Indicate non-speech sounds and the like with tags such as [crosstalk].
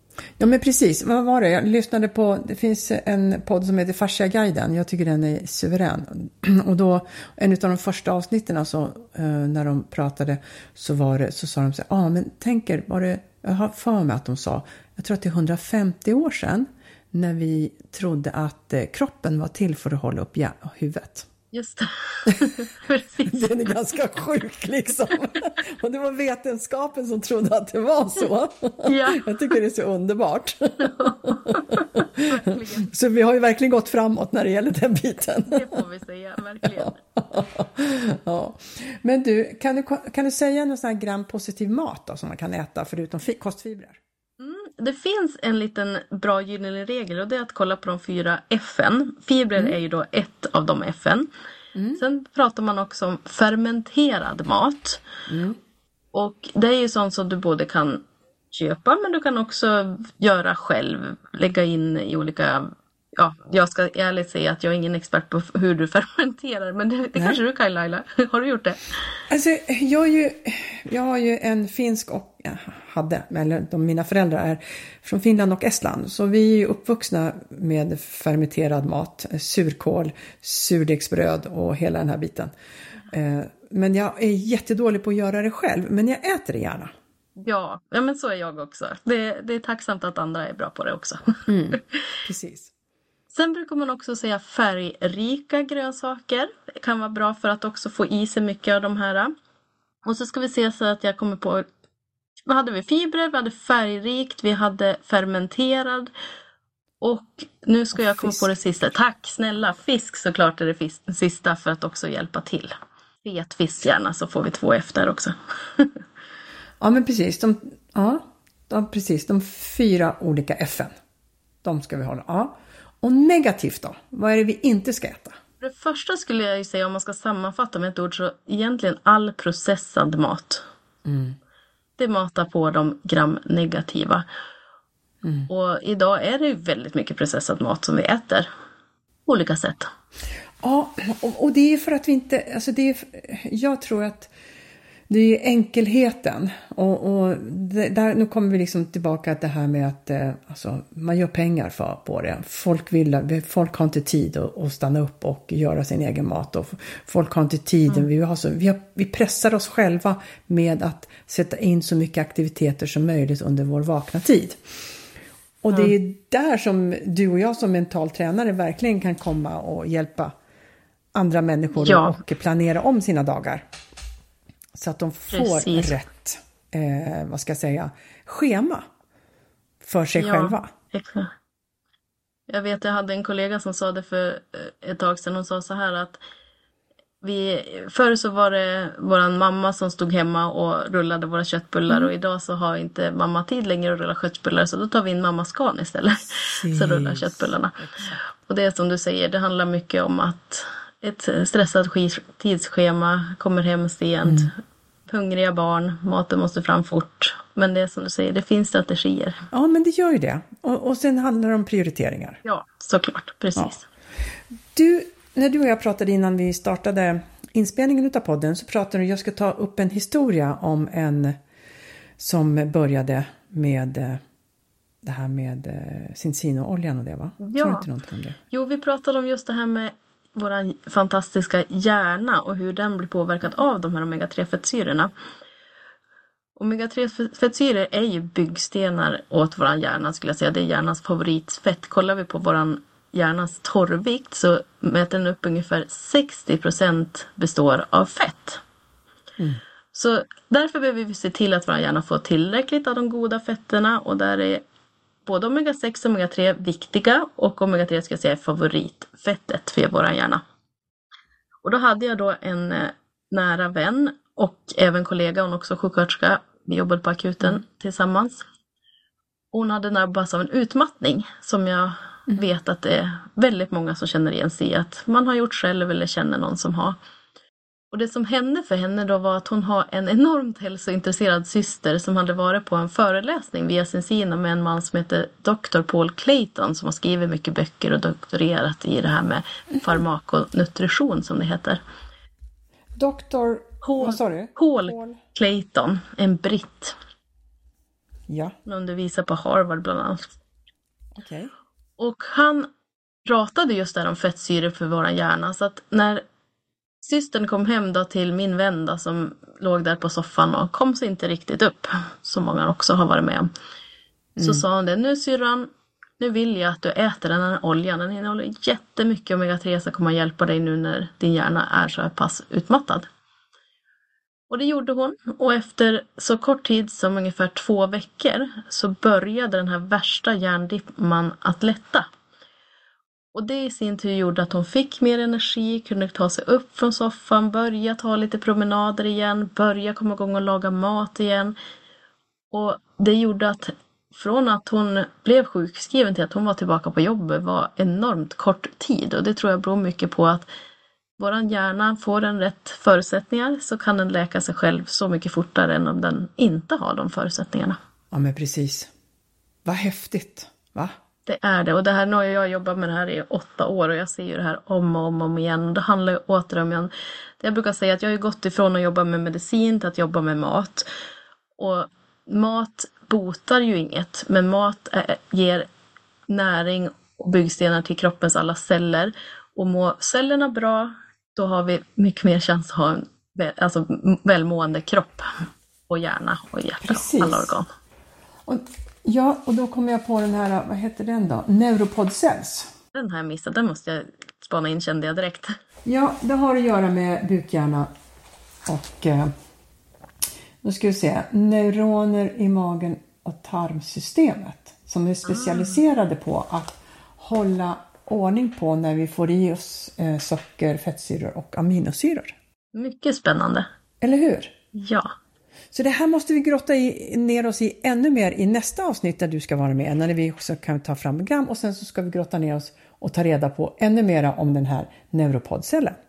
Ja men precis, vad var det? Jag lyssnade på, det finns en podd som heter Fasciaguiden, jag tycker den är suverän. [clears throat] Och då, en av de första avsnitten alltså, eh, när de pratade så var det, så sa de så ja ah, men tänk er, var det, jag har för mig att de sa, jag tror att det är 150 år sedan, när vi trodde att eh, kroppen var till för att hålla upp huvudet. Just det. [laughs] Den är ganska sjuk liksom. [laughs] Och det var vetenskapen som trodde att det var så. Ja. [laughs] Jag tycker det är så underbart. så vi har ju verkligen gått framåt när det gäller den biten. Det får vi säga, verkligen. Ja. Men du, kan du, kan du säga någon sån här grampositiv mat då, som man kan äta förutom kostfibrer? Det finns en liten bra gyllene regel och det är att kolla på de fyra F'n. Fibrer mm. är ju då ett av de F'n. Mm. Sen pratar man också om fermenterad mat. Mm. Och det är ju sånt som du både kan köpa men du kan också göra själv. Lägga in i olika ja, jag ska ärligt säga att jag är ingen expert på hur du [laughs] fermenterar, men det, det kanske du kan Laila. [laughs] Har du gjort det? Alltså, jag, ju, jag har ju en finsk och hade, eller de, mina föräldrar är från Finland och Estland. Så vi är uppvuxna med fermenterad mat, surkål, surdegsbröd och hela den här biten. Eh, men jag är jättedålig på att göra det själv, men jag äter det gärna. Ja, ja men så är jag också. Det, det är tacksamt att andra är bra på det också. Mm, [laughs] precis. Sen brukar man också säga färgrika grönsaker. Det kan vara bra för att också få i sig mycket av de här. Och så ska vi se så att jag kommer på vad hade vi? Fibrer, vi hade färgrikt, vi hade fermenterad. Och nu ska jag komma på det sista. Tack snälla! Fisk såklart är det sista för att också hjälpa till. Fet fisk gärna så får vi två efter också. [laughs] ja men precis. De, ja, de, precis. De fyra olika F. De ska vi hålla. Ja. Och negativt då? Vad är det vi inte ska äta? Det första skulle jag ju säga om man ska sammanfatta med ett ord så egentligen all processad mat. Mm. Det matar på de gramnegativa. Mm. Och idag är det väldigt mycket processad mat som vi äter. På olika sätt. Ja, och, det är för att vi inte, alltså det är, jag tror att det är ju enkelheten. Och, och det, där, nu kommer vi liksom tillbaka till det här med att eh, alltså, man gör pengar för, på det. Folk, vill, folk har inte tid att, att stanna upp och göra sin egen mat. Och folk har inte tid. Mm. Vi, har så, vi, har, vi pressar oss själva med att sätta in så mycket aktiviteter som möjligt under vår vakna tid. Och det är där som du och jag som mental tränare verkligen kan komma och hjälpa andra människor ja. och planera om sina dagar. Så att de får Precis. rätt, eh, vad ska jag säga, schema för sig ja, själva. Exakt. Jag vet, jag hade en kollega som sa det för eh, ett tag sedan. Hon sa så här att vi, förr så var det våran mamma som stod hemma och rullade våra köttbullar Mm. och idag så har inte mamma tid längre att rulla köttbullar så då tar vi in mamma Scan istället. [laughs] Så rullar köttbullarna. Och det är som du säger, det handlar mycket om att ett stressat sk- tidsschema, kommer hem sent, Mm. hungriga barn, maten måste fram fort. Men det är som du säger, det finns strategier. Ja, men det gör ju det. Och, och sen handlar det om prioriteringar. Ja, såklart. Precis. Du, när du och jag pratade innan vi startade inspelningen av podden så pratade du, jag ska ta upp en historia om en som började med eh, det här med eh, Cincino-oljan och det va? Ja. Tror inte någonting om det? Jo, vi pratade om just det här med vår fantastiska hjärna och hur den blir påverkad av de här omega-3 fettsyrorna. Omega-3 fettsyror är ju byggstenar åt vår hjärna skulle jag säga. Det är hjärnans favoritfett. Kollar vi på vår hjärnas torrvikt så mäter den upp ungefär 60 procent består av fett. Så därför behöver vi se till att vår hjärna får tillräckligt av de goda fetterna och där är både omega-6 och omega-3 viktiga och omega-3 ska jag säga är favoritfettet för vår hjärna. Och då hade jag då en eh, nära vän och även kollega, hon också sjuksköterska. Vi jobbade på akuten tillsammans. Hon hade drabbats av en utmattning som jag vet att det är väldigt många som känner igen sig i att man har gjort själv eller känner någon som har. Och det som hände för henne då var att hon har en enormt hälsointresserad syster som hade varit på en föreläsning via Cincina med en man som heter Dr. Paul Clayton som har skrivit mycket böcker och doktorerat i det här med farmakonutrition som det heter. Doktor... Paul- du? Paul Clayton, en britt. Ja, Han undervisar på Harvard bland annat. okej. Och han pratade just där om fettsyror för våran hjärna. Så att när systern kom hem då till min vän då, som låg där på soffan och kom sig inte riktigt upp, som många också har varit med om. Så sa hon det, nu syrran, nu vill jag att du äter den här oljan. Den innehåller jättemycket omega-3 som kommer att hjälpa dig nu när din hjärna är så här pass utmattad. Och det gjorde hon och efter så kort tid som ungefär två veckor så började den här värsta hjärndimman att lätta. Och det i sin tur gjorde att hon fick mer energi, kunde ta sig upp från soffan, börja ta lite promenader igen, börja komma igång och laga mat igen. Och det gjorde att från att hon blev sjukskriven till att hon var tillbaka på jobbet var enormt kort tid och det tror jag beror mycket på att våran hjärna får den rätt förutsättningar så kan den läka sig själv så mycket fortare än om den inte har de förutsättningarna. Ja, men precis. Vad häftigt, va? Det är det och det här, nu har jag jobbat med det här i åtta år och jag ser ju det här om och om, och om igen. Det handlar ju återigen om, jag brukar säga att jag har gått ifrån att jobba med medicin till att jobba med mat. Och mat botar ju inget, men mat är, ger näring och byggstenar till kroppens alla celler. Och må cellerna bra, då har vi mycket mer chans att ha en alltså, välmående kropp och hjärna och hjärta, Precis. alla organ. Och, ja, och då kommer jag på den här, vad heter den då? Neuropod cells. Den här missat, den måste jag spana in kände jag direkt. Ja, det har att göra med bukhjärna och eh, nu ska vi se, neuroner i magen och tarmsystemet som är specialiserade på att hålla ordning på när vi får i oss eh, socker, fettsyror och aminosyror. Mycket spännande. Eller hur? Ja. Så det här måste vi grotta i, ner oss i ännu mer i nästa avsnitt där du ska vara med, när vi också kan ta fram program och sen så ska vi grotta ner oss och ta reda på ännu mera om den här neuropodcellen.